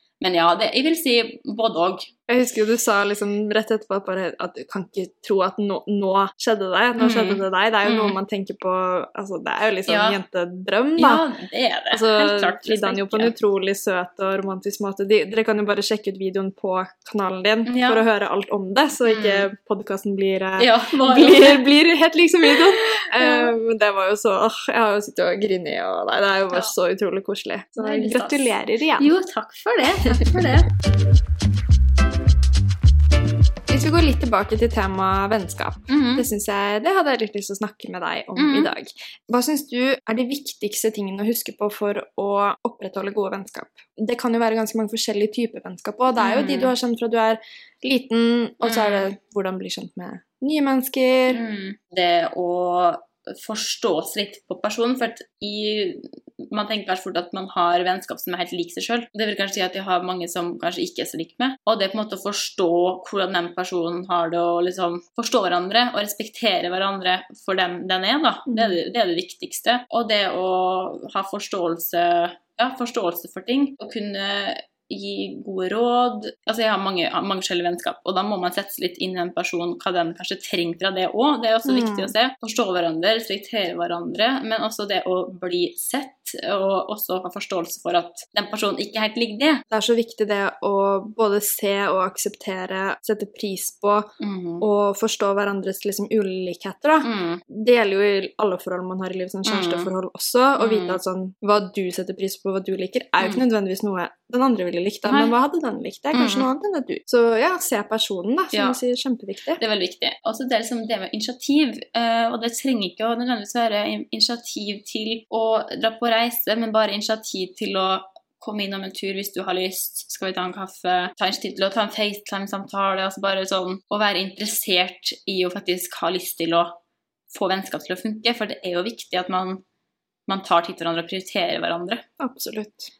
Men ja, det, jeg vil si både òg. Jeg husker jo du sa liksom rett etterpå at, at du kan ikke tro at nå, nå skjedde det. Nå Mm. skjedde det deg. Det er jo noe Mm. man tenker på altså Det er jo liksom Ja. jentedrøm, da. Ja, det er det. Altså, Helt klart. de danner jo på en utrolig søt og romantisk måte. De, dere kan jo bare sjekke ut videoen på kanalen din Ja. for å høre alt om det, så ikke podkasten blir, eh, Ja, blir, blir helt lik som videoen. Men det var jo så åh, Jeg har jo sittet og grinet og Nei, det er jo bare så utrolig koselig. Så er gratulerer igjen. Jo, takk for det. Takk for det. Litt tilbake til temaet vennskap, Mhm. det, synes jeg, det hadde jeg litt lyst til å snakke med deg om Mhm. i dag. Hva syns du er de viktigste tingene å huske på for å opprettholde gode vennskap? Det kan jo være ganske mange forskjellige typer vennskap, og det er jo de Mhm. du har kjent fra du er liten, og så er det hvordan bli kjent med nye mennesker. Mm. Det å forstå seg litt på personen, for i, man tenker kanskje fort at man har vennskap som er helt lik seg sjøl. Det vil kanskje si at de har mange som kanskje ikke er så like med. Og det på en måte å forstå hvordan den personen har det, og liksom forstå hverandre og respektere hverandre for dem den er, da. Det er det, det, er det viktigste. Og det å ha forståelse, ja, forståelse for ting, og kunne gi gode råd. Altså Jeg har mange, mange forskjellige vennskap, og da må man sette litt inn i en person, hva den kanskje trenger fra det òg. Det er også Mm. viktig å se. Forstå hverandre, respektere hverandre, men også det å bli sett, og også ha forståelse for at den personen ikke helt ligger det. Det er så viktig det å både se og akseptere, sette pris på Mm. og forstå hverandres liksom ulikheter. da. Mm. Det gjelder jo i alle forhold man har i livet, sånn kjæresteforhold også. Å Mm. vite at sånn, hva du setter pris på, hva du liker, er jo ikke nødvendigvis noe den andre ville likt. da. Men hva hadde den likt? Det er kanskje Mm. noe annet enn det du. Så ja, se personen, da, som Ja. du sier. Kjempeviktig. Det er veldig viktig. Og så det liksom det med initiativ. uh, og det trenger ikke å nødvendigvis være initiativ til å dra på reise, men bare initiativ til å komme innom en tur hvis du har lyst. Skal vi ta en kaffe? Ta initiativ til å ta en FaceTime-samtale. altså Bare sånn å være interessert i å faktisk ha lyst til å få vennskap til å funke. For det er jo viktig at man, man tar tid til hverandre og prioriterer hverandre. Absolutt.